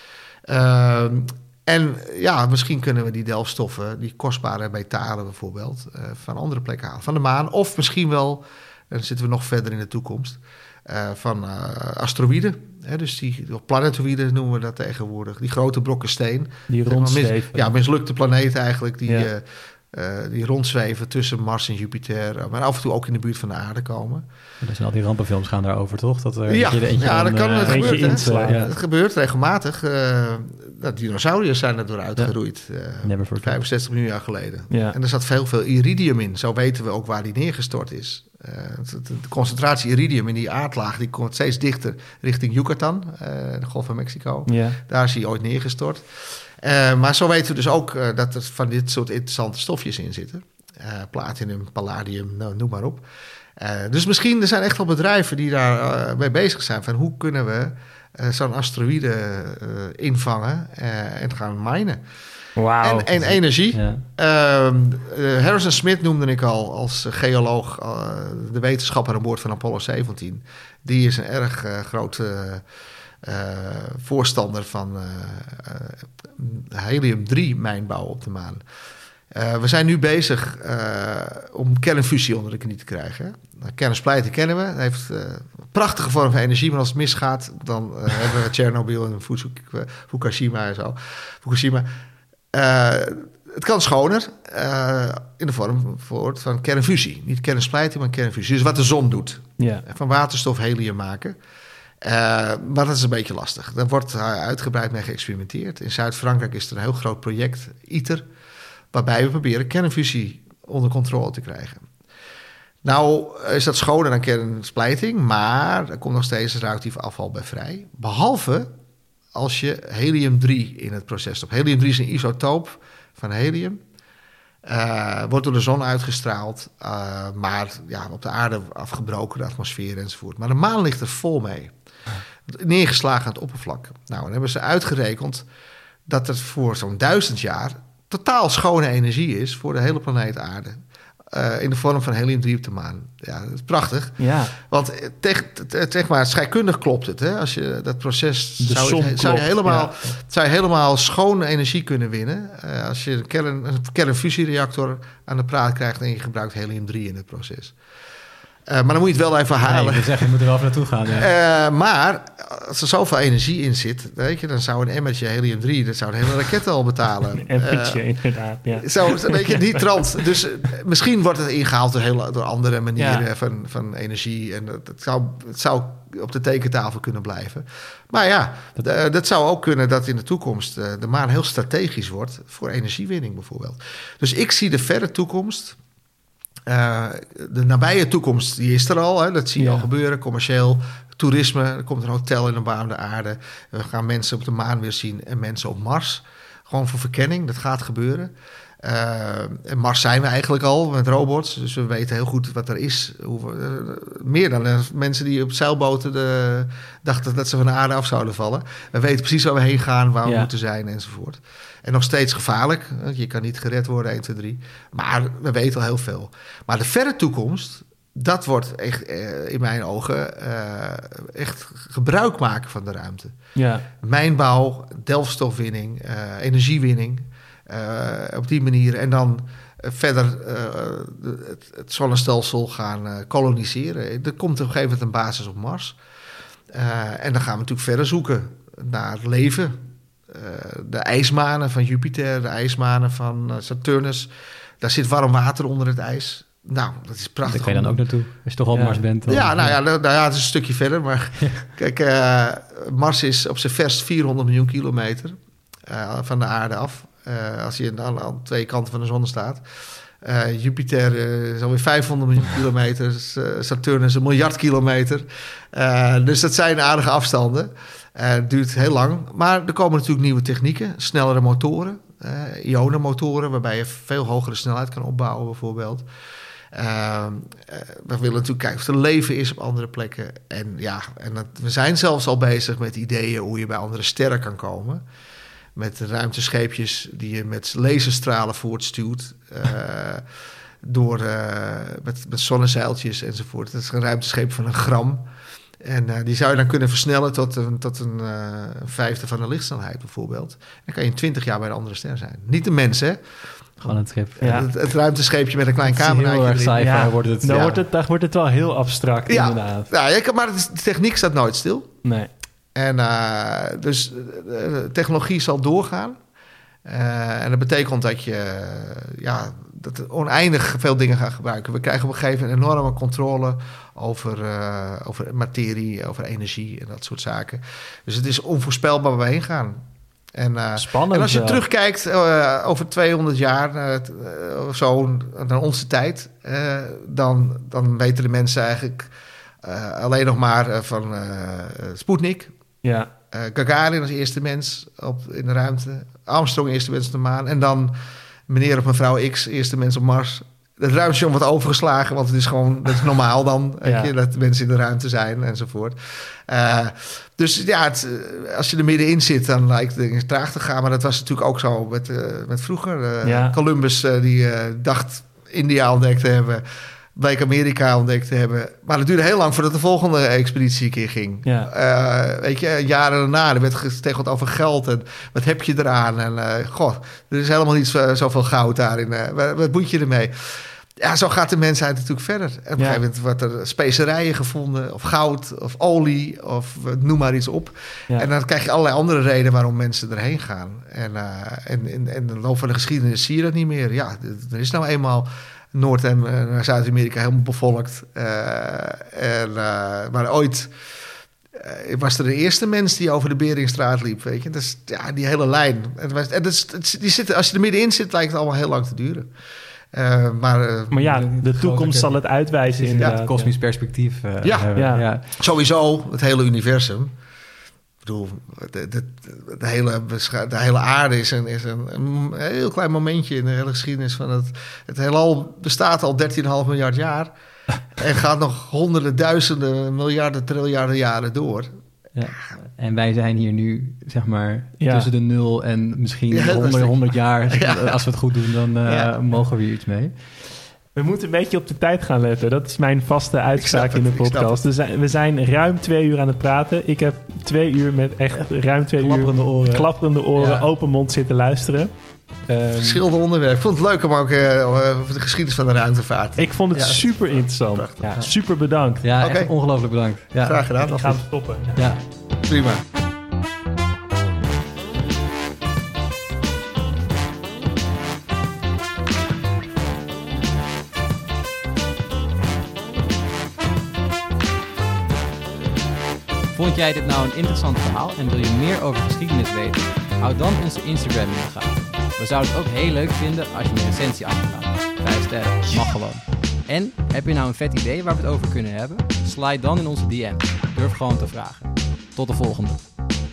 En ja, misschien kunnen we die delfstoffen, die kostbare metalen bijvoorbeeld, eh, van andere plekken halen. Van de maan. Of misschien wel, en dan zitten we nog verder in de toekomst, eh, van eh, asteroïden. Hè, dus die planetoïden noemen we dat tegenwoordig. Die grote brokken steen. Die mis- rondzweven. ja, mislukte planeten eigenlijk. Die, Ja. eh, eh, die rondzweven tussen Mars en Jupiter. eh, Maar af en toe ook in de buurt van de aarde komen. Dus al die rampenfilms gaan daarover, toch? Dat er Ja, er eentje ja, dat kan. eh, Het gebeurt. Het gebeurt regelmatig. Eh dat dinosauriërs zijn er door uitgeroeid. eh, Never forget. 65 miljoen jaar geleden. Ja. En er zat veel, veel iridium in. Zo weten we ook waar die neergestort is. Eh, de, concentratie iridium in die aardlaag die komt steeds dichter richting Yucatan, eh, de Golf van Mexico. Ja. Daar is hij ooit neergestort. Eh, maar zo weten we dus ook eh, dat er van dit soort interessante stofjes in zitten. Eh, platinum, palladium, nou, noem maar op. Eh, dus misschien er zijn echt wel bedrijven die daar eh, mee bezig zijn. Van hoe kunnen we eh, zo'n asteroïde eh, invangen eh, en gaan minen. En, en energie. Ja. Ehm, eh, Harrison Smith noemde ik al als geoloog, eh, de wetenschapper aan boord van Apollo 17. Die is een erg eh, grote eh, voorstander van eh, eh, helium-3 mijnbouw op de maan. Eh, we zijn nu bezig eh, om kernfusie onder de knie te krijgen. Nou, Kernsplijten kennen we. Dat heeft eh, een prachtige vorm van energie. Maar als het misgaat, dan eh, hebben we Tsjernobyl en Fukushima en zo. Fukushima. Eh, het kan schoner in de vorm voor- van kernfusie. Niet kernsplijting, maar kernfusie. Dus wat de zon doet. Ja. Van waterstof helium maken. maar dat is een beetje lastig. Daar wordt uitgebreid mee geëxperimenteerd. In Zuid-Frankrijk is er een heel groot project, ITER, waarbij we proberen kernfusie onder controle te krijgen. Nou is dat schoner dan kernsplijting, maar er komt nog steeds radioactief afval bij vrij. Behalve als je helium-3 in het proces stopt. Helium-3 is een isotoop van helium. Uh, wordt door de zon uitgestraald, uh, maar ja, op de aarde afgebroken, de atmosfeer enzovoort. Maar de maan ligt er vol mee. Neergeslagen aan het oppervlak. Nou, dan hebben ze uitgerekend dat het voor zo'n duizend jaar totaal schone energie is voor de hele planeet aarde. Uh, in de vorm van helium-3 op de maan. Ja, dat is prachtig. Ja. Want zeg maar, scheikundig klopt het. Hè? Als je dat proces... zou, je, zou, je helemaal, ja. zou je helemaal schone energie kunnen winnen... Uh, als je een, kern, een kernfusiereactor aan de praat krijgt... en je gebruikt helium-3 in het proces. Uh, maar dan moet je het wel even halen. Nee, zeggen, je moet er wel naartoe gaan. Ja. Uh, maar als er zoveel energie in zit, weet je, dan zou een emmertje helium-3, dat zou een hele raket al betalen. Een emmertje, uh, inderdaad. Ja. Zo, weet je, niet trans. Dus misschien wordt het ingehaald door, heel, door andere manieren ja. van, van energie. En het zou, het zou op de tekentafel kunnen blijven. Maar ja, dat, dat zou ook kunnen dat in de toekomst de maan heel strategisch wordt voor energiewinning bijvoorbeeld. Dus ik zie de verre toekomst uh, de nabije toekomst die is er al. Hè? Dat zie je ja. al gebeuren, commercieel. Toerisme, er komt een hotel in de baan de aarde. We gaan mensen op de maan weer zien en mensen op Mars. Gewoon voor verkenning, dat gaat gebeuren. En Mars zijn we eigenlijk al met robots. Dus we weten heel goed wat er is. Hoe, uh, meer dan mensen die op zeilboten de, dachten dat ze van de aarde af zouden vallen. We weten precies waar we heen gaan, waar we ja. moeten zijn enzovoort. En nog steeds gevaarlijk. Je kan niet gered worden, 1, 2, 3. Maar we weten al heel veel. Maar de verre toekomst, dat wordt echt in mijn ogen echt gebruik maken van de ruimte. Ja. Mijnbouw, delfstofwinning, energiewinning. Uh, op die manier. En dan uh, verder uh, het, het, zonnestelsel gaan koloniseren. Er komt op een gegeven moment een basis op Mars. en dan gaan we natuurlijk verder zoeken naar leven. de ijsmanen van Jupiter, de ijsmanen van Saturnus. Daar zit warm water onder het ijs. Nou, dat is prachtig. Daar kan je dan ook naartoe, als je toch op ja. Mars bent. Dan, ja, nou ja, nou, ja, het is een stukje verder. Maar kijk, Mars is op zijn verst 400 miljoen kilometer van de aarde af. Uh, als je aan, aan, twee kanten van de zon staat. Uh, Jupiter uh, is alweer 500 miljoen kilometer. Saturnus een miljard kilometer. dus dat zijn aardige afstanden. het duurt heel lang. Maar er komen natuurlijk nieuwe technieken. Snellere motoren. ionenmotoren, waarbij je veel hogere snelheid kan opbouwen bijvoorbeeld. we willen natuurlijk kijken of er leven is op andere plekken. En ja, en dat, we zijn zelfs al bezig met ideeën hoe je bij andere sterren kan komen met ruimtescheepjes die je met laserstralen voortstuwt. Uh, door, uh, met, met zonnezeiltjes enzovoort. Dat is een ruimtescheep van een gram. En uh, die zou je dan kunnen versnellen tot een, tot een vijfde van de lichtsnelheid bijvoorbeeld. Dan kan je in twintig jaar bij de andere ster zijn. Niet de mensen, hè. Gewoon het schip. Ja. Het, het, ruimtescheepje met een klein cameraatje. Heel ja. wordt het. Dan, ja. wordt het, dan wordt het wel heel abstract ja. inderdaad. Ja, ja, maar de techniek staat nooit stil. Nee. En uh, dus de technologie zal doorgaan. Uh, en dat betekent dat je ja, dat oneindig veel dingen gaat gebruiken. We krijgen op een gegeven moment enorme controle over, uh, over materie, over energie en dat soort zaken. Dus het is onvoorspelbaar waar we heen gaan. En, uh, Spannend. En als je terugkijkt uh, over 200 jaar of zo naar onze tijd, dan, dan weten de mensen eigenlijk alleen nog maar van Sputnik. Ja. Uh, Gagarin als eerste mens op, in de ruimte. Armstrong eerste mens op de maan. En dan meneer of mevrouw X eerste mens op Mars. Het ruimtestation wordt overgeslagen, want het is gewoon dat is normaal dan. Ja. Je, dat mensen in de ruimte zijn enzovoort. Uh, dus ja, het, als je er middenin zit, dan lijkt het dingen traag te gaan. Maar dat was natuurlijk ook zo met, uh, met vroeger. Ja. Columbus die dacht India ontdekt te hebben bleek Amerika ontdekt te hebben. Maar het duurde heel lang voordat de volgende expeditie een keer ging. Ja. Uh, weet je, jaren daarna, er werd gestegeld over geld en wat heb je eraan? En uh, goh, er is helemaal niet zo, zoveel goud daarin. Uh, wat, wat moet je ermee? Ja, zo gaat de mensheid natuurlijk verder. En op een Ja. gegeven moment wordt er specerijen gevonden, of goud, of olie, of noem maar iets op. Ja. En dan krijg je allerlei andere redenen waarom mensen erheen gaan. En, en, en, en in de loop van de geschiedenis zie je dat niet meer. Ja, er is nou eenmaal Noord- en uh, Zuid-Amerika helemaal bevolkt. Uh, en, uh, maar ooit ik was er de eerste mens die over de Beringstraat liep, weet je. Dat is, ja, die hele lijn. Het was, en dat is, het, die zitten, als je er middenin zit, lijkt het allemaal heel lang te duren. Uh, maar, uh, maar ja, de, de toekomst zal het uitwijzen in ja, kosmisch perspectief. Uh, ja. ja. ja, sowieso het hele universum. Bedoel, de, de, de, hele, de hele aarde is, een, is een, een, heel klein momentje in de hele geschiedenis van het... Het heelal bestaat al 13,5 miljard jaar en gaat nog honderden, duizenden, miljarden, triljarden jaren door. Ja. En wij zijn hier nu, zeg maar, tussen de nul en misschien ja, 100, 100 jaar. Als we het goed doen, dan uh, mogen we hier iets mee. We moeten een beetje op de tijd gaan letten. Dat is mijn vaste uitspraak in de podcast. We zijn, we zijn ruim twee uur aan het praten. Ik heb twee uur met echt ruim twee klapperende uur oren. klapperende oren, open mond zitten luisteren. Um, Verschillende onderwerpen. Ik vond het leuk om ook uh, over de geschiedenis van de ruimtevaart. Ik vond het ja, super interessant. Ja, super bedankt. Ja, okay. ongelooflijk bedankt. Ja. Graag gedaan. Dan gaan we stoppen. Ja. Prima. Vond jij dit nou een interessant verhaal en wil je meer over geschiedenis weten? Houd dan onze Instagram in de gaten. We zouden het ook heel leuk vinden als je een recensie achterlaat. Vijf sterren, mag gewoon. En heb je nou een vet idee waar we het over kunnen hebben? Slide dan in onze DM. Durf gewoon te vragen. Tot de volgende.